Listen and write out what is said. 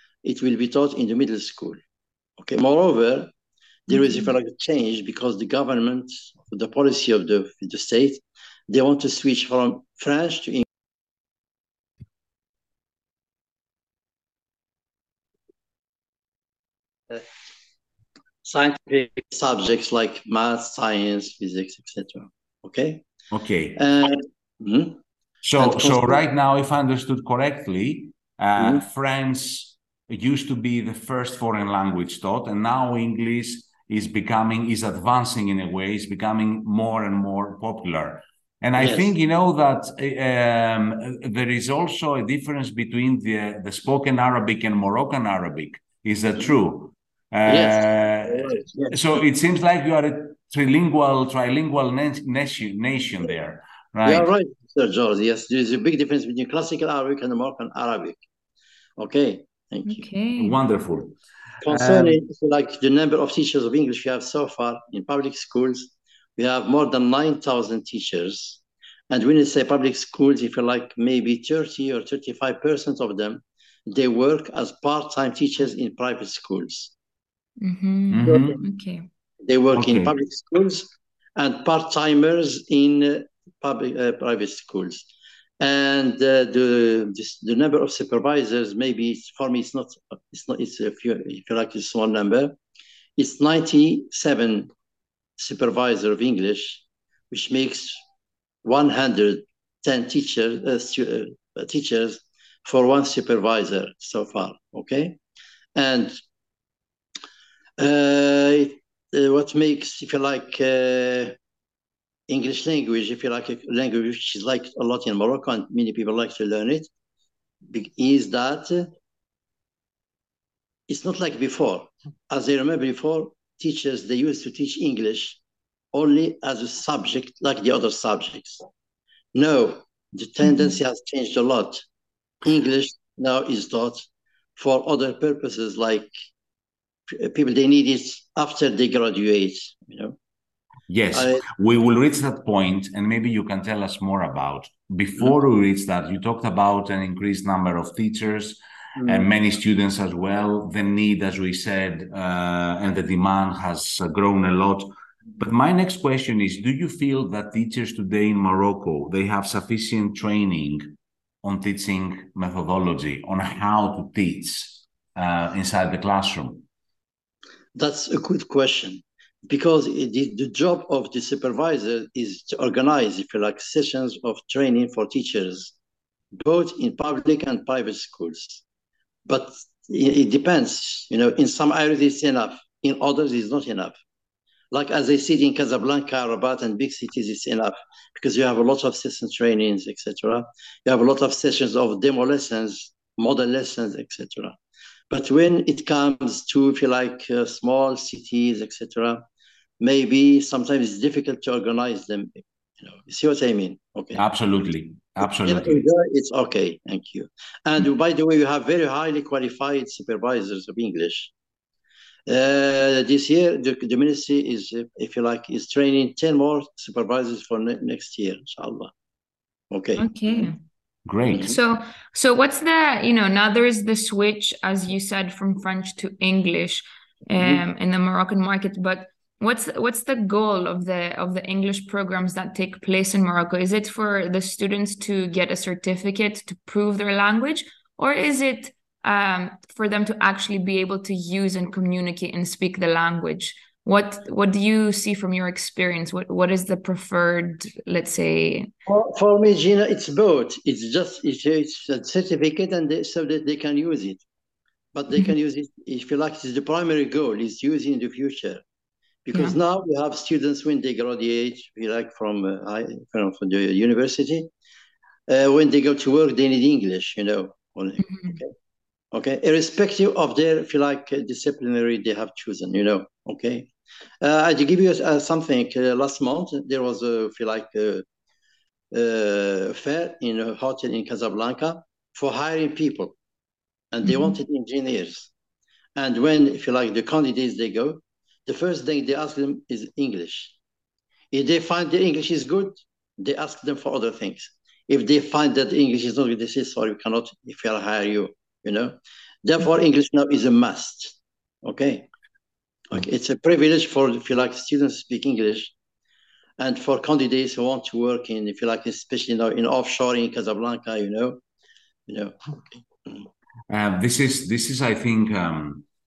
it will be taught in the middle school. Okay. Moreover, there is, like, a change because the government, the policy of the, the state, they want to switch from French to English. Scientific subjects like math, science, physics, etc. Okay. Okay. And mhm. So, so right now, if I understood correctly, uh, Mhm. French used to be the first foreign language taught, and now English is becoming, is advancing in a way, is becoming more and more popular. And I Yes. think you know that um, there is also a difference between the the spoken Arabic and Moroccan Arabic. Is that true? Yes. Uh, Yes. so it seems like you are a trilingual, trilingual nation, nation there, right? You're right, Sir George. Yes, there is a big difference between classical Arabic and Moroccan Arabic. Okay, thank you. Okay. Wonderful. Concerning like the number of teachers of English we have so far in public schools, we have more than 9,000 teachers. And when you say public schools, if you like, maybe 30 or 35% of them, they work as part-time teachers in private schools. Mhm. Mhm. Okay. They work Okay. in public schools and part-timers in uh, public uh, private schools. And uh, the this, the number of supervisors, maybe it's, for me, it's not it's not it's a few, if you like a small number. It's 97 supervisor of English, which makes 110 teachers uh, uh, teachers for one supervisor so far. Okay, and uh, it, uh, what makes, if you like, uh, English language, if you like, a language which is liked a lot in Morocco and many people like to learn it, is that uh, it's not like before. As I remember before, teachers, they used to teach English only as a subject like the other subjects. No, the tendency has changed a lot. English now is taught for other purposes like people they need it after they graduate, you know. Yes, I, we will reach that point, and maybe you can tell us more about. Before mm-hmm. we reach that, you talked about an increased number of teachers mm-hmm. and many students as well. The need, as we said, uh, and the demand has grown a lot. But my next question is: Do you feel that teachers today in Morocco they have sufficient training on teaching methodology, on how to teach uh, inside the classroom? That's a good question because the, the job of the supervisor is to organize, if you like, sessions of training for teachers, both in public and private schools. But it, it depends, you know, in some areas it's enough, in others it's not enough. Like as I said in Casablanca, Rabat, and big cities, it's enough because you have a lot of session trainings, etc. You have a lot of sessions of demo lessons, model lessons, etc. But when it comes to, if you like, uh, small cities, etc., maybe sometimes it's difficult to organize them. You know, you see what I mean? Okay. Absolutely. Absolutely. It's okay. Thank you. And by the way, we have very highly qualified supervisors of English. Uh, this year, the, the ministry is, if you like, is training 10 more supervisors for ne next year, inshallah. Okay. Okay. Great. So, so what's the, you know, now there is the switch, as you said, from French to English um, mm -hmm. in the Moroccan market, but what's what's the goal of the of the english programs that take place in morocco is it for the students to get a certificate to prove their language or is it um, for them to actually be able to use and communicate and speak the language what what do you see from your experience what what is the preferred let's say for, for me gina it's both it's just it's, it's a certificate and they, so that they can use it but they mm -hmm. can use it if you like it's the primary goal is using in the future because yeah. now we have students when they graduate, we like from uh, from the university, uh, when they go to work, they need English, you know. Mm-hmm. Okay, okay, irrespective of their, if you like, uh, disciplinary they have chosen, you know. Okay, uh, I give you uh, something. Uh, last month there was a, if you like, a, a fair in a hotel in Casablanca for hiring people, and they mm-hmm. wanted engineers. And when, if you like, the candidates they go, the first thing they ask them is English. If they find the English is good, they ask them for other things. If they find that English is not good, they say, sorry, we cannot, if we'll hire you, you know. Therefore, English now is a must. Okay. Okay. It's a privilege for, if you like, students speak English. And for candidates who want to work in, if you like, especially now in offshore in Casablanca, you know, you know. Okay. Uh, this is this is, I think, um,